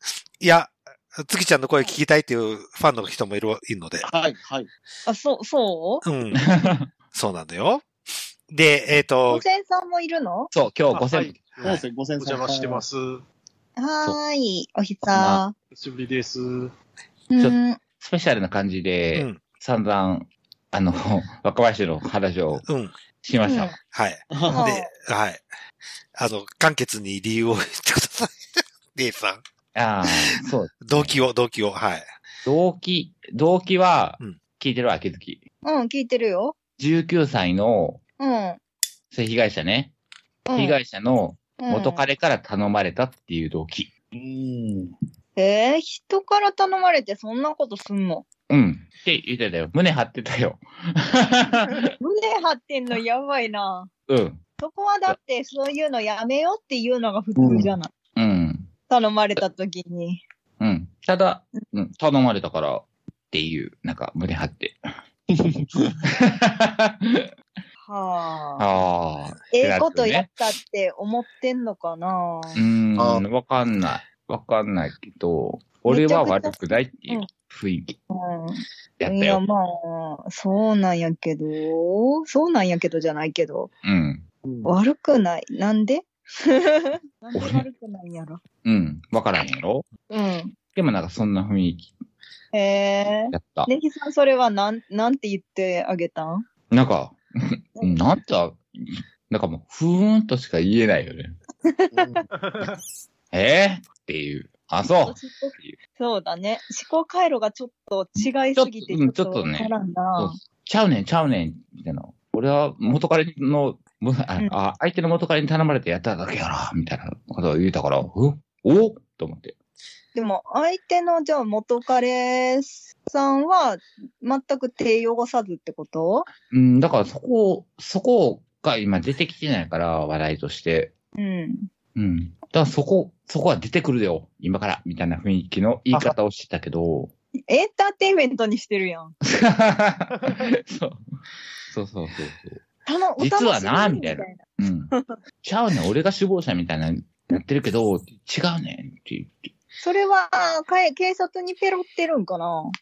いや、月ちゃんの声聞きたいっていうファンの人もいる、いるので。はい、はい。あ、そう、そううん。そうなんだよ。で、えっ、おと、せさんもいるのそう、今日あ五は千いごめんなさいごお先生。。邪魔してますす。はーい。おひさ久しぶりです。ー。ちょうん。スペシャルな感じうで、ん、散々、あの、 若林の話をうん、しましうんた。はい。あーで、はい。あの、簡潔に理由を言ってください。姉さん。ああ、そう。動機を、動機を、はい。動機、動機はうん、聞いてるわ、秋月。うん、聞いてるよ。 19歳のうん。うん性被害者ね。被害者の元うん彼から頼まれたっていう動機。うん。えー、人から頼まれてそんなことすんのうん。って言ってたよ。胸張ってたよ。胸張ってんのやばいな。うん。そこはだって、そういうのやめようっていうのが普通じゃない。うん。頼まれた時に。うん。ただ、うん、頼まれたからっていう、なんか胸張 って。はあ。ああ。ええことやったって思ってんのかなうーん、あわかんない。わかんないけど、俺は悪くないっていう雰囲気うん。やっいたや、よ。まあ、そうなんやけど、そうなんやけどじゃないけど、うん。悪くない。なんで なんで悪くないんやろ。うん。わからんやろうん。でもなんかそんな雰囲気へえやったー。。ネギさん、それはなん、なんて言ってあげたんなん か、なんか、なんかもう、ふーんとしか言えないよね。えー、っていう。あ、そう。そうだね。思考回路がちょっと違いすぎて、ちょっとうんわからんな。ちゃうねん、ちゃうねん、みたいな。俺は元彼の、もあうんあ相手の元彼に頼まれてやっただけやろ、みたいなことを言うたから、うおおと思って。でも、相手の、じゃあ、元彼さんは、全く手汚さずってことうん、だからそこ、そこが今出てきてないから、話題として。うん。うん。だからそこ、そこは出てくるよ、今から、みたいな雰囲気の言い方をしてたけど。エンターテインメントにしてるやん。そう そうそうそうそう。たの実はなお楽しみみたいなうん。ちゃうねん、俺が首謀者みたいな、やってるけど、違うねんって言って。それは、かえ警察にペロってるんかな